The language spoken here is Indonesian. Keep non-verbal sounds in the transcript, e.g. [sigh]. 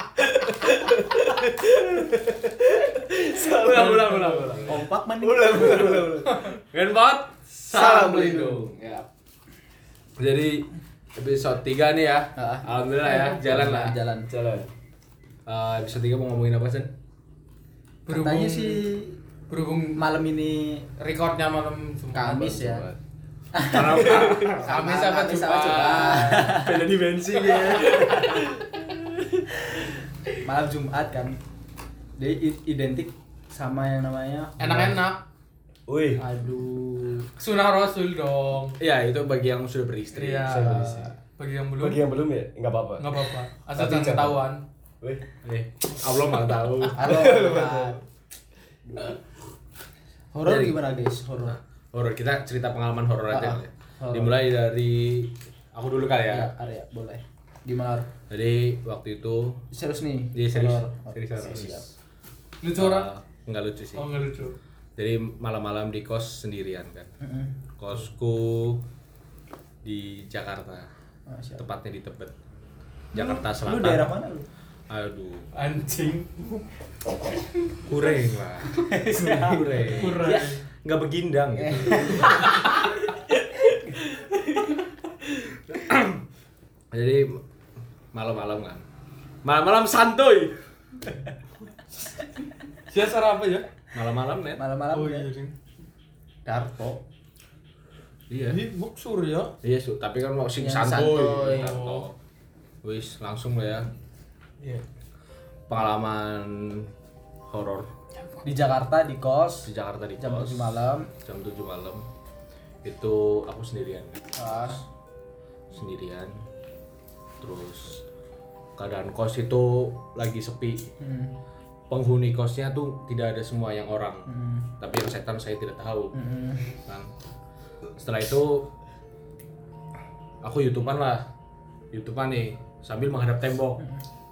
Ulang, ulang, ulang, ulang. Kompak man Ulang, ulang, ulang, ulang. Ngenpot, Salam pelindung. Ya. Jadi episode 3 nih ya. Ah. Alhamdulillah ya, jalan lah. Jalan. Jalan. Eh, episode 3 mau ngomongin apa sih? Katanya sih berhubung malam ini recordnya malam Jumat. Kamis ya. Karena [laughs] Kamis Kamis Jumat? beda dimensi ya. [laughs] Malam Jumat kan. Dia i- identik sama yang namanya Enak-enak. Wih, Aduh. Sunah Rasul dong. Ya, itu bagi yang sudah beristri. Iya. Bagi yang belum, Bagi yang belum ya, nggak apa-apa. nggak apa-apa. Asal jangan ketahuan. Wih, Nih, Allah malah tahu. Halo. [laughs] Horor Dari- gimana guys? Horor. Horor kita cerita pengalaman horor aja. Ah, kali ya. horor. Dimulai dari aku dulu kali ya. Ya, Arya, boleh. Gimana? Jadi waktu itu Serius nih. Iya, serius. Horor. Serius. Lucu orang? uh, nggak lucu sih. Oh nggak lucu. Jadi malam-malam di kos sendirian kan. Mm-mm. Kosku di Jakarta. Ah. Tepatnya di Tebet. Jakarta Lu Selatan. daerah mana lu? Aduh, Anjing. kureng lah. kureng. Kurang. Ya, nggak begindang gitu. [laughs] Jadi malam-malam kan. Malam-malam santuy. Siasar apa ya? Malam-malam net. Malam-malam Oh ya. iya. Darto. Iya. Ini buksur ya. Iya, Su. tapi kan mau sing santuy. santuy. Darto. Wis, langsung lah ya. Iya. Pengalaman horor Di Jakarta di kos di Jakarta di jam kos. 7 malam. Jam 7 malam. Itu aku sendirian. Pas Sendirian. Terus keadaan kos itu lagi sepi. hmm. Penghuni kosnya tuh tidak ada semua yang orang. Hmm. Tapi yang setan saya tidak tahu. Hmm. Kan. Setelah itu aku youtuber lah. YouTubean nih sambil menghadap tembok.